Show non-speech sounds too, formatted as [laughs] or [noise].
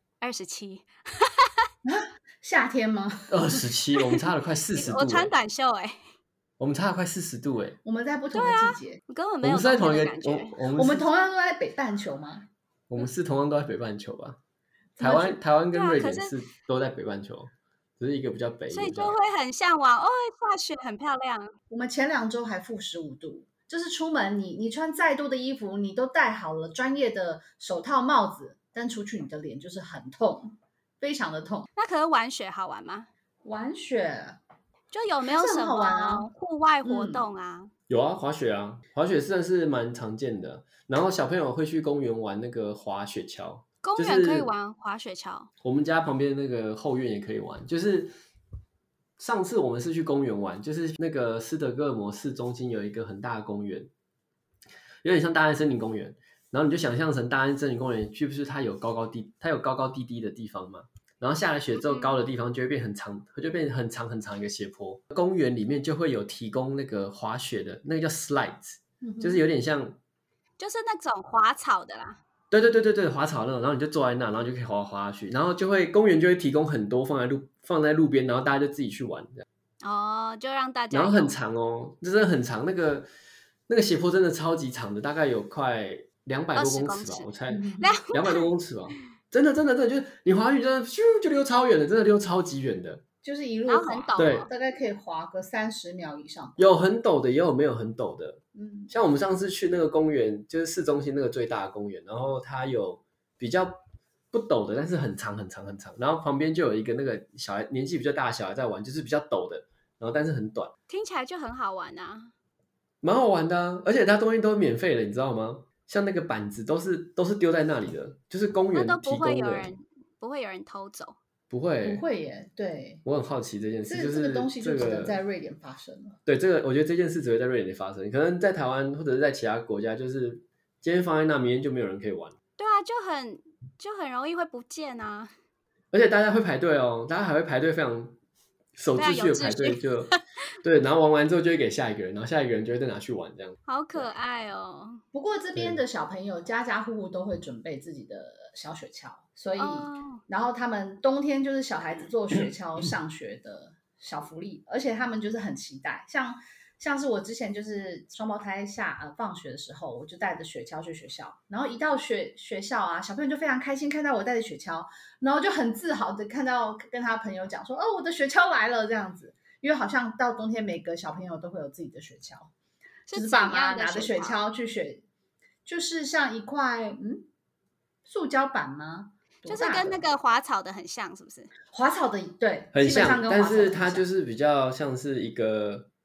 二十七，夏天吗？二十七，我们差了快四十度 [laughs] 欸，我穿短袖哎、我们差了快四十度哎，我们在不同的季节，我根本 [laughs] 我没有们是在冬同一天个的感，觉。 [laughs] 我我们我们是同样都在北半球吗？我们是同样都在北半球吧？怎么台湾台湾跟对啊瑞可典是是都在北半球，只是一个比较北，所一以个比较就会很向往哦，下雪很漂亮。我们前两周还负十五度，就是出门你你穿再多的衣服，你都戴好了专业的手套、帽子，但出去你的脸就是很痛，非常的痛。那可是玩雪好玩吗？玩雪就有没有是什很好玩啊么户外活嗯动啊？有啊，滑雪啊，滑雪算是蛮常见的。然后小朋友会去公园玩那个滑雪橇，公就园可以是玩滑雪橇，我们家旁边那个后院也可以玩。就是上次我们是去公园玩，就是那个斯德哥尔摩市中心有一个很大的公园，有点像大安森林公园。然后你就想象成大安森林公园，是不是它有高高低，它有高高低低的地方嘛？然后下了雪之后，嗯高的地方就会变很长，就变很长很长一个斜坡。公园里面就会有提供那个滑雪的，那个叫 slides，就是嗯有点像就是那种滑草的啦。对对对对对，滑草那种，然后你就坐在那，然后就可以滑来滑去，然后就会公园就会提供很多放在路放在路边，然后大家就自己去玩这样，哦，就让大家然后很有长哦，这真的很长，那个那个斜坡真的超级长的，大概有快两百多20公公尺吧尺，我猜嗯那两百多公尺吧，真的真的真的就是你滑下去真的咻就溜超远了，真的溜超级远的，就是一路然后很滑陡对哦，大概可以滑个三十秒以上。有很陡的，也有没有很陡的，嗯，像我们上次去那个公园，就是市中心那个最大的公园，然后它有比较不陡的，但是很长很长很长，然后旁边就有一个那个小孩年纪比较大的小孩在玩，就是比较陡的，然后但是很短，听起来就很好玩啊。蛮好玩的、啊，而且它东西都免费的，你知道吗？像那个板子都是都是丢在那里的，就是公那园哦都提不会供有的，人不会有人偷走。不会不。会耶，对，我很好奇这件这事，就是这个东西就只这能个在瑞典发生了。对这个，我觉得这件事只会在瑞典发生，可能在台湾或者是在其他国家，就是今天放在那，明天就没有人可以玩。对啊，就很就很容易会不见啊。而且大家会排队哦，大家还会排队，非常守秩序的排 [laughs] 队就，对，然后玩完之后就会给下一个人，然后下一个人就会再拿去玩这样。好啊可爱哦！不过这边的小朋友家家户户都会准备自己的小雪橇，所以、哦，然后他们冬天就是小孩子坐雪橇上学的小福利，而且他们就是很期待，像像是我之前就是双胞胎下呃放学的时候，我就带着雪橇去学校，然后一到学学校啊，小朋友就非常开心看到我带着雪橇，然后就很自豪的看到跟他朋友讲说，哦，我的雪橇来了这样子，因为好像到冬天每个小朋友都会有自己的雪橇，就是是怎爸妈样的拿着雪橇？橇去雪，就是像一块嗯塑胶板吗？就多是大跟那的个滑草的很像，是不是？滑草的对，很基本上像，跟但滑草是很它像就是比较像是一个